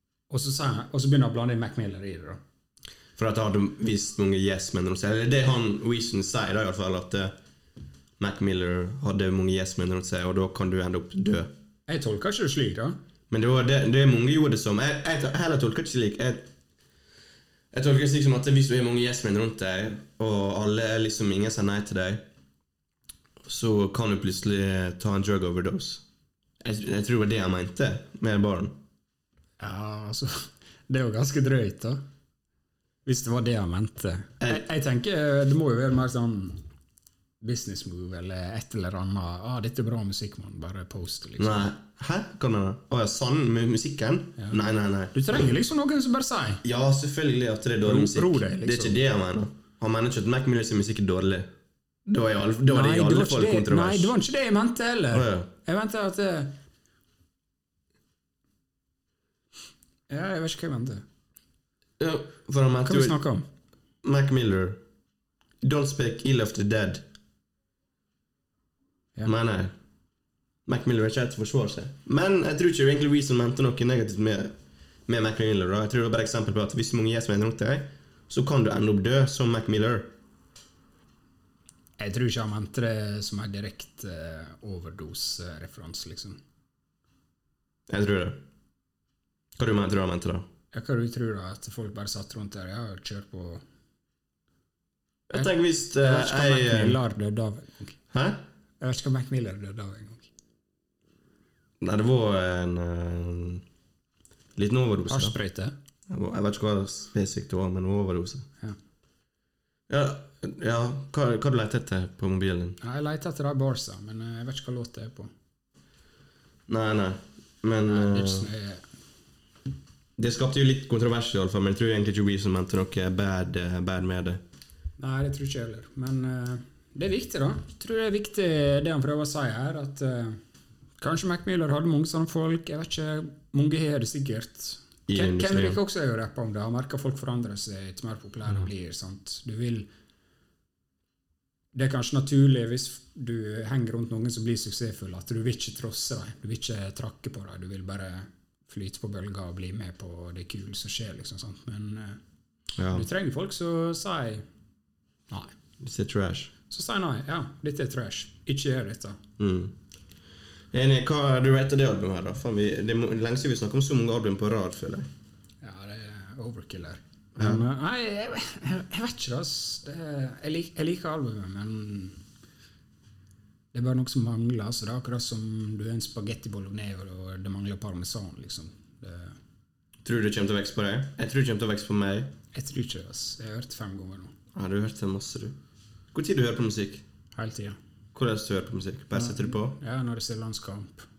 Og så sier han- og så begynner han å blande inn Mac Miller i det, da. For at jeg hadde vist mange yes men rundt seg. Eller det han Weason sier, da, i hvert fall, at eh, Mac Miller hadde mange yes men rundt seg, og da kan du ende opp død. Jeg tolker ikke det slik, da. Men det var det, det mange gjorde det som Jeg, jeg, jeg heller tolker ikke slik. Jeg, jeg tolker det slik som at hvis du har mange yes men rundt deg, og alle er liksom ingen sier nei til deg, så kan du plutselig ta en drug overdose. Jeg, jeg tror det var det han mente med baren. Ja, altså Det er jo ganske drøyt, da. Hvis det var det han mente. Jeg, jeg tenker eh, det må jo være mer sånn business move eller et eller annet. Ah, 'Dette er bra musikk, mann. Bare post', liksom. Nei. Hæ? Hva mener du? Å ja, sann med musikken? Nei, nei, nei. Du trenger liksom noen som bare sier Ja, selvfølgelig at det er dårlig Ro- musikk. ro deg, liksom. Det er ikke det han mener. Han mener ikke at Mac Miller sin musikk er dårlig. Da er, i alle, da er Nei, det i det var alle ikke fall det- kontrovers. Nei, det var ikke det jeg mente heller. Å, ja. Jeg mente at eh, Ja, jeg vet ikke hva jeg mente. Ja, for han Hva mente vi jo snakker om? Mac Miller Don't speak ill of the dead. Ja. Mener jeg. Mac Miller er ikke her til å forsvare seg. Men jeg tror ikke egentlig Reason mente noe negativt med, med Mac Miller. Da. Jeg tror det var bare et eksempel på at hvis mange gjør som er rundt deg, så kan du ende opp død som Mac Miller. Jeg tror ikke han mente det som en direkte uh, overdosereferanse, liksom. Jeg tror det. Hva du mener, tror du han mente da? Ja, hva du tror da? At folk bare satt rundt der? Ja, kjør på. Eh, Jeg tenker hvis Jeg eh, vet ikke hva jeg Mac Miller døde av en gang. Hæ? Jeg vet ikke hva Mac Miller døde av en gang. Nei, det var en eh, liten overdose. da. Hasjsprøyte? Jeg var- jeg vet ikke hva spesifikt det var, men overdose. Ja. Ja, ja hva, hva du leter etter på mobilen din? Ja, jeg leter etter de barsa, men eh, jeg vet ikke hva låt det er på. Nei, nei. Men Det er eh, ikke sånn jeg- det skapte jo litt kontrovers, i alle fall, men jeg tror egentlig ikke Reason mente noe bad, eh, bad med det. Nei, det tror ikke jeg heller. Men eh, det er viktig, da. Jeg tror det er viktig det han prøver å si her, at eh, kanskje Mac Miller hadde mange sånne folk. Jeg vet ikke, mange har det sikkert. I Ken- industrien. Kendrick også er jo rappa om det. Han merker folk forandrer seg etter mer Mm. populære blir. sant? Du vil... Det er kanskje naturlig hvis du henger rundt noen som blir suksessfulle, at du vil ikke trosse dem. Du vil ikke trakke på dem. Du vil bare flyte på bølga og bli med på det kule som skjer. liksom sant? Men eh, Ja, du trenger folk som sier nei. det er trash. Så sier nei. Ja, dette er trash. Ikke gjør dette. Mm. Enig, hva du rater det albumet her, da? Faen, vi, det er mo- lenge siden vi snakket om så mange album på rad, føler jeg. Ja, det er overkiller. Men, eh, Nei, jeg, jeg, jeg vet ikke, ass. Det, er- jeg, lik, jeg liker albumet, men det er bare noe som mangler. Altså, det er akkurat som du er en spagetti bolognese, og det mangler parmesan, liksom. Det, Tror du det kommer til å vokse på deg? Jeg tror det kommer til å vokse på meg. jeg tror ikke det, ass. Jeg har hørt det fem ganger nå. Ja, du har hørt det masse, du. Hvor tid du hører på musikk? Hele tida. Hvordan du hører på musikk? Bare setter du på? Ja, når det er landskamp.